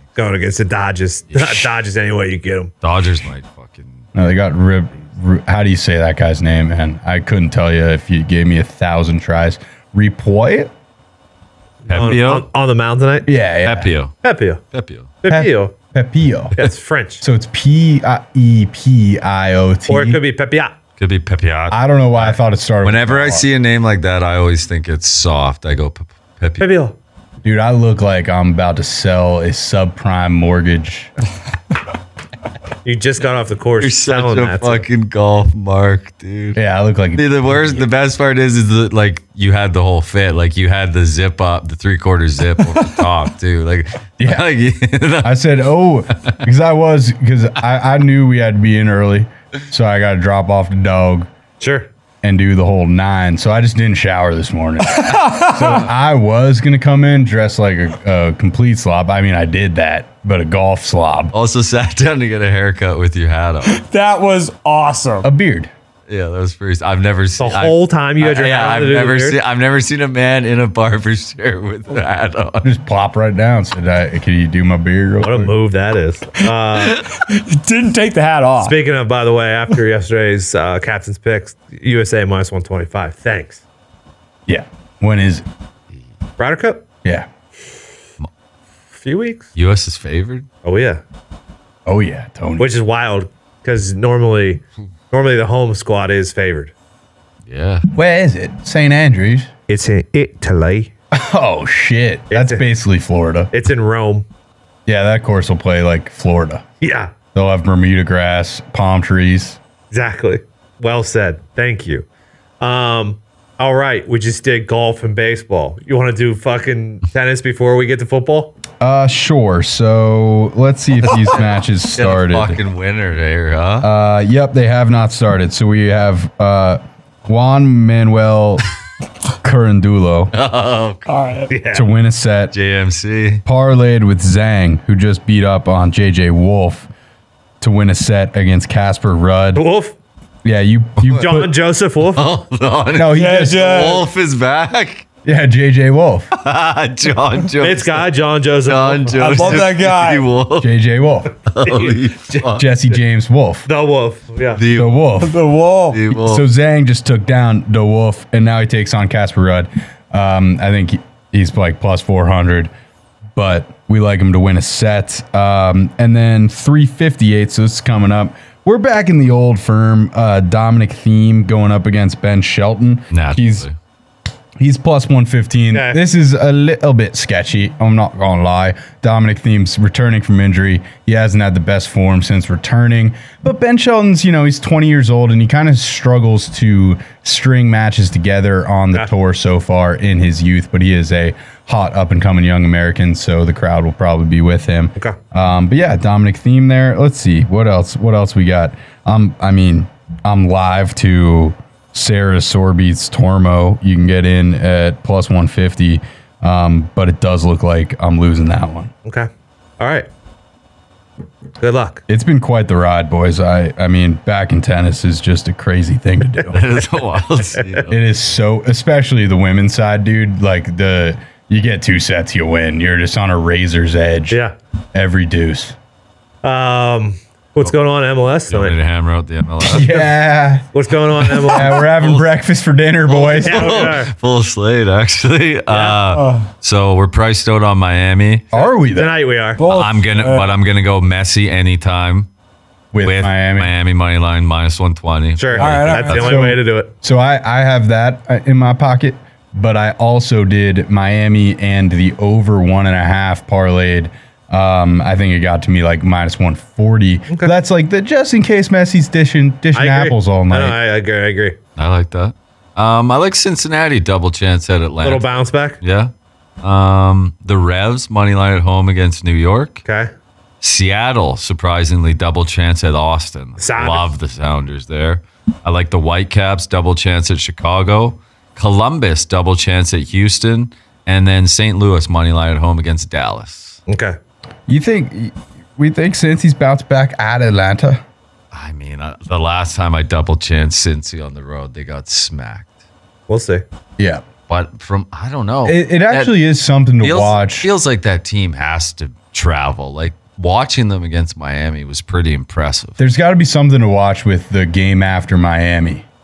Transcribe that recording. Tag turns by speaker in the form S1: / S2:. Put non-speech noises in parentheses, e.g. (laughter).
S1: going against the
S2: (laughs)
S1: Dodgers. Dodgers any way you get them.
S2: Dodgers might fucking
S3: No, they got rib. Ri- How do you say that guy's name, man? I couldn't tell you if you gave me a thousand tries. Repoy?
S1: On, on,
S2: Pepio.
S1: on the mound tonight?
S3: Yeah, yeah.
S2: Pepio.
S1: Pepio.
S2: Pepio.
S1: Pepio.
S3: Pepio.
S1: That's
S2: (laughs)
S1: French.
S3: So it's P I- E P I O T.
S1: Or it could be Pepia.
S2: Could be Pepio.
S3: I don't know why I thought it started. with
S2: Whenever I
S3: Pepio.
S2: see a name like that, I always think it's soft. I go Pepio.
S1: Pepio.
S3: dude, I look like I'm about to sell a
S2: (laughs)
S3: subprime mortgage.
S1: You just got off the course.
S2: You're such
S1: selling
S2: a
S1: that.
S2: fucking golf mark, dude.
S3: Yeah, I look like.
S2: The, the worst, the best part is, is that like you had the whole fit, like you had the zip up, the three quarter zip
S1: (laughs)
S2: over the top too. Like, (laughs)
S3: Yeah.
S2: like,
S3: I said,
S2: (laughs)
S3: oh, because I was because I, I knew we had to be in early, so I got to drop off the dog.
S1: Sure.
S3: and do the whole nine. So I just didn't shower this morning. so I was gonna come in dressed like a, a complete slob. I mean, I did that, but a golf slob,
S2: also sat down to get a haircut with your hat on.
S4: That was awesome.
S3: a beard.
S2: Yeah, that was pretty. I've never
S1: The
S2: seen
S1: whole time you
S2: I,
S1: had your
S2: yeah,
S1: hand
S2: I've
S1: to do the
S2: never
S1: beard?
S2: seen. I've never seen a man in a barber chair with a hat on.
S3: Just plop right down. Said, I, "Can you do my beard?" Real
S1: What a
S2: Mm.
S3: quick?
S1: move that is. Uh,
S4: Didn't take the hat off.
S1: speaking of, by the way, after yesterday's uh, captain's picks, USA minus 125. Thanks.
S3: Yeah. When is? It?
S1: Ryder Cup?
S3: Yeah.
S1: A few weeks.
S2: U.S. is favored.
S1: Oh, yeah.
S3: Oh yeah, Tony.
S1: Which is wild because normally normally the home squad is favored.
S2: Yeah,
S3: Where is it? St. Andrews.
S1: It's in Italy.
S3: Oh shit, that's
S1: a-
S3: basically Florida.
S1: It's in Rome.
S3: Yeah, that course will play like Florida.
S1: Yeah,
S3: They'll have Bermuda grass, palm trees.
S1: exactly. Well said. Thank you. Um, all right, we just did golf and baseball. You want to do fucking tennis before we get to football?
S3: Uh, sure. So let's see if
S1: (laughs)
S3: these matches
S2: Got a
S3: started.
S2: fucking winner there, huh?
S3: Uh, yep, they have not started. So we have uh, Juan Manuel Curandulo
S4: All right.
S3: to win a set,
S2: JMC.
S3: parlayed with Zhang, who just beat up on JJ Wolf to win a set against Casper Rudd.
S1: Wolf,
S3: Yeah, you you
S1: Oh. (laughs) John
S3: put-
S1: Joseph Wolf.
S2: Hold on.
S3: no, he
S4: Yeah,
S3: just,
S1: uh,
S4: yeah.
S2: Wolf is back. (laughs) Ah,
S3: yeah, JJ Wolf,
S2: John
S1: It's
S2: Joseph.
S1: guy John Joseph.
S2: John
S1: Wolf.
S2: Joseph.
S4: love that guy.
S2: The Wolf.
S3: JJ Wolf,
S2: Holy fuck.
S3: Jesse James Wolf,
S1: The Wolf. Yeah.
S3: the
S2: The
S3: Wolf.
S4: The wall.
S2: Wolf.
S3: So Zhang just took down the Wolf, and now he takes on Casper Rudd. Um, I think he- he's like plus four hundred, but we like him to win a set. Um, and then three fifty eight. So this is coming up. We're back in the old firm. Uh, Dominic Theme going up against Ben Shelton.
S2: Naturally.
S3: he's he's plus one fifteen.
S1: Okay.
S3: This is a little bit sketchy. I'm not gonna lie. Dominic Theme's returning from injury. He hasn't had the best form since returning. But Ben Shelton's, you know, he's 20 years old and he kind of struggles to string matches together on the tour so far in his youth. But he is a hot up and coming young American, so the crowd will probably be with him.
S1: Okay.
S3: Um, but yeah, Dominic Theme there. Let's see what else. What else we got? Um, I mean, I'm live to Sarah Sorbeats Tormo. You can get in at plus 150, um, but it does look like I'm losing that one.
S1: Okay. All right. Good luck.
S3: It's been quite the ride, boys. I, I mean, back in tennis is just a crazy thing to do.
S2: (laughs) It's a
S1: (laughs)
S2: wild scene.
S3: (laughs) It is so, especially the women's side, dude. Like the, you get two sets, you win. You're just on a razor's edge.
S1: Yeah.
S3: Every deuce.
S1: Um, what's going on in MLS
S2: Don't need
S1: tonight?
S2: to hammer out the MLS.
S3: Yeah.
S1: What's going on in
S3: (laughs)
S1: MLS?
S3: we're having breakfast for dinner, boys.
S1: (laughs) Yeah, Oh. we are.
S2: Full slate, actually. Uh, so we're priced out on Miami.
S3: Are we there
S1: Tonight we are.
S4: Both,
S2: I'm gonna,
S4: uh,
S2: but I'm gonna go Messi anytime
S3: with,
S2: with Miami,
S3: Miami?
S2: money line minus 120.
S1: Sure.
S4: All right, all
S1: That's
S4: right.
S1: the only
S3: So-
S1: way to do it.
S3: So I, I have that uh, in my pocket, but I also did Miami and the over one and a half parlayed. Um, I think it got to me like minus 140. That's like the just in case Messi's dishing dishing
S1: I agree.
S3: apples all
S1: I, know,
S3: night.
S1: I, I agree. I agree.
S2: I like that. Um, I like Cincinnati double chance at Atlanta.
S1: Little bounce back.
S2: Yeah. Um, the Revs money line at home against New York.
S1: Okay.
S2: Seattle surprisingly double chance at Austin.
S1: Sounders.
S2: Love the Sounders there. I like the Whitecaps double chance at Chicago. Columbus double chance at Houston, and then St. Louis money line at home against Dallas.
S1: Okay.
S3: You think we think since he's bounced back at Atlanta?
S2: I mean, uh, the last time I double chanced Cincy on the road, they got smacked.
S1: We'll see.
S3: Yeah.
S2: But from I don't know,
S3: It, it
S2: That-
S3: actually is something to
S2: feels,
S3: watch.
S2: Feels like that team has to travel. Like watching them against Miami was pretty impressive.
S3: There's got to be something to watch with the game after Miami.